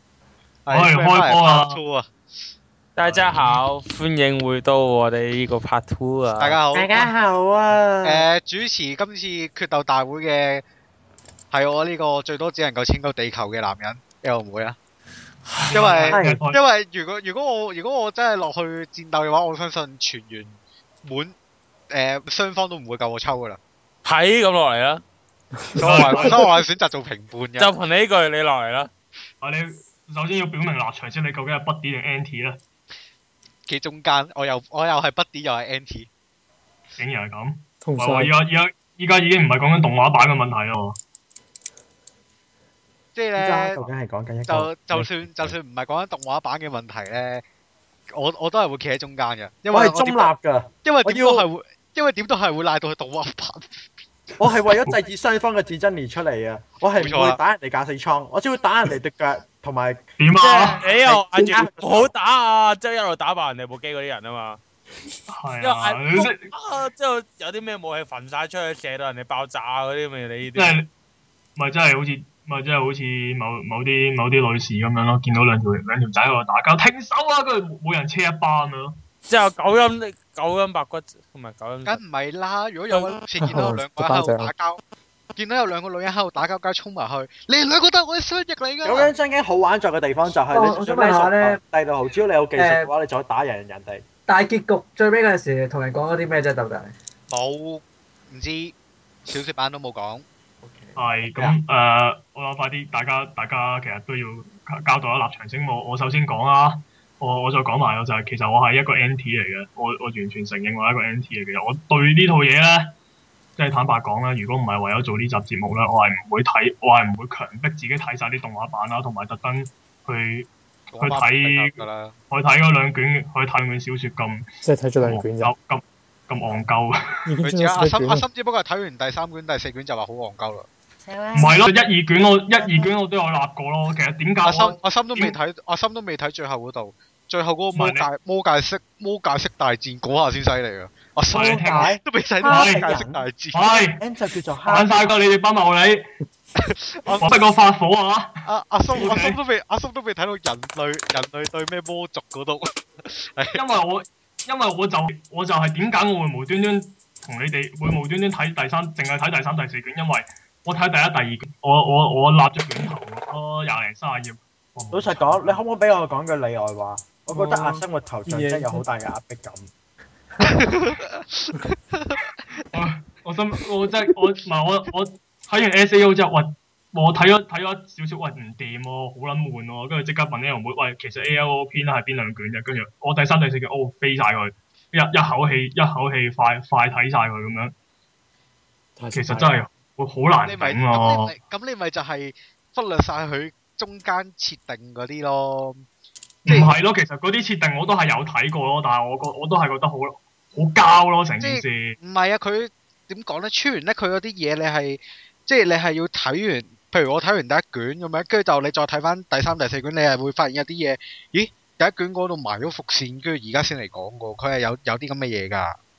我哋開波啊！ Two 啊！大家好，歡迎回到我哋呢個 part two 啊！大家好。大家好啊！誒，主持今次決鬥大會嘅係我呢個最多只能夠拯救地球嘅男人 L 妹啊！因為係因為如果如果我如果我真係落去戰鬥嘅話，我相信全員滿誒雙方都唔會夠我抽噶啦，睇咁落嚟啦，所以我係所以我係選擇做評判嘅。就憑你呢句你落嚟啦。啊你首先要表明立場先，你究竟係 buddy 定 anti 咧？企中間，我又我又係 buddy 又係 anti，竟然係咁，同唔係話依家依家依家已經唔係講緊動畫版嘅問題咯。即係依家咧究。竟係講緊一個就就算就算唔係講緊動畫版嘅問題咧，我我都係會企喺中間嘅，因為我係我中點立都㗎，因為點都我要係會，因為點都係會賴到去動畫版。我係為咗制止雙方嘅戰爭而出嚟啊！我係冇錯唔啊會打人哋駕駛艙，我只會打人哋對腳同埋點啊？你又嗌住唔好打啊！之後一路打爆人哋部機嗰啲人啊嘛。係啊！你因為識啊，之後有啲咩武器焚晒出去，射到人哋爆炸嗰啲咪你呢即係啲。你咪真係好似咪真係好似某某啲某啲女士咁樣咯，見到兩條兩條仔喺度打交，停手啊！跟住每人車一班咁樣。之後九陰九陰白骨唔係九梗陰，唔係啦，如果有好似見到哦有兩個人喺度打交，見到有兩個女人喺度打交，梗係衝埋去，你哋兩個都係我嘅雙翼嚟咁㗎。樣真經好玩在嘅地方就我係你我想問下咧，第六號，只要你有技術嘅話，你就可以打贏人哋。大結局最尾嗰陣時，同人講咗啲咩啫，豆豆？冇，唔知小説版都冇講。係咁啊誒，我諗快啲，大家大家其實都要交代一立場先。我我首先講啦，我我再講埋我就係、其實我係一個 NT 嚟嘅，我我完全承認我係一個 NT 嚟嘅。我對呢套嘢咧，即係坦白講啦，如果唔係為咗做呢集節目咧，我係唔會睇，我係唔會強迫自己睇晒啲動畫版啦，同埋特登去佢睇㗎啦，去睇嗰兩卷，去睇兩卷小説咁即係睇咗兩卷就咁咁咁戇鳩。已經佢出只阿咗四心卷阿啦。心只不過係睇完第三卷、第四卷就話好戇鳩啦。唔係咯，一二卷我一二卷我都有立過咯。其實點解阿我心阿心都未睇，阿心都未睇最後嗰度，最後嗰個魔唔係界魔界式魔界式大戰嗰下先犀利啊！阿心唔係你聽我解都未睇啊到魔界式大戰。唉， N 就叫做玩黑晒過你哋班茂利，我不過發火啊！阿阿心 OK 阿心都未阿心都未睇到人類人類對咩魔族嗰度。因為我因為我就我就係點解我會無端端同你哋會無端端睇第三，淨係睇第三、第四卷，因為我睇第一、第二卷，我我我立咗卷頭，我廿零卅頁。我冇老實講，你可唔可以俾我講句例外話？我覺得阿生個頭像真係有好大嘅壓迫感。我心我真係我唔係我我睇完 S A O 之後，喂，我睇咗睇咗少少，喂唔掂喎，好撚悶喎，跟住即刻問 L 妹，喂，其實 A L O 篇係邊兩卷啫？跟住我第三第四卷，哦飛晒佢，一一口氣一口氣快快睇晒佢咁樣，其實真係會好難你咪頂啊咁你咯。咪咁你咪就係忽略晒佢中間設定嗰啲咯。唔係咯，其實嗰啲設定我都係有睇過咯，但係我覺我都係覺得好好膠咯成件事。唔係啊，佢點講咧？穿完咧，佢嗰啲嘢你係即係你係要睇完，譬如我睇完第一卷咁樣，跟住就你再睇翻第三、第四卷，你係會發現有啲嘢，咦？第一卷嗰度埋咗伏線，跟住而家先嚟講嘅喎，佢係有有啲咁嘅嘢㗎。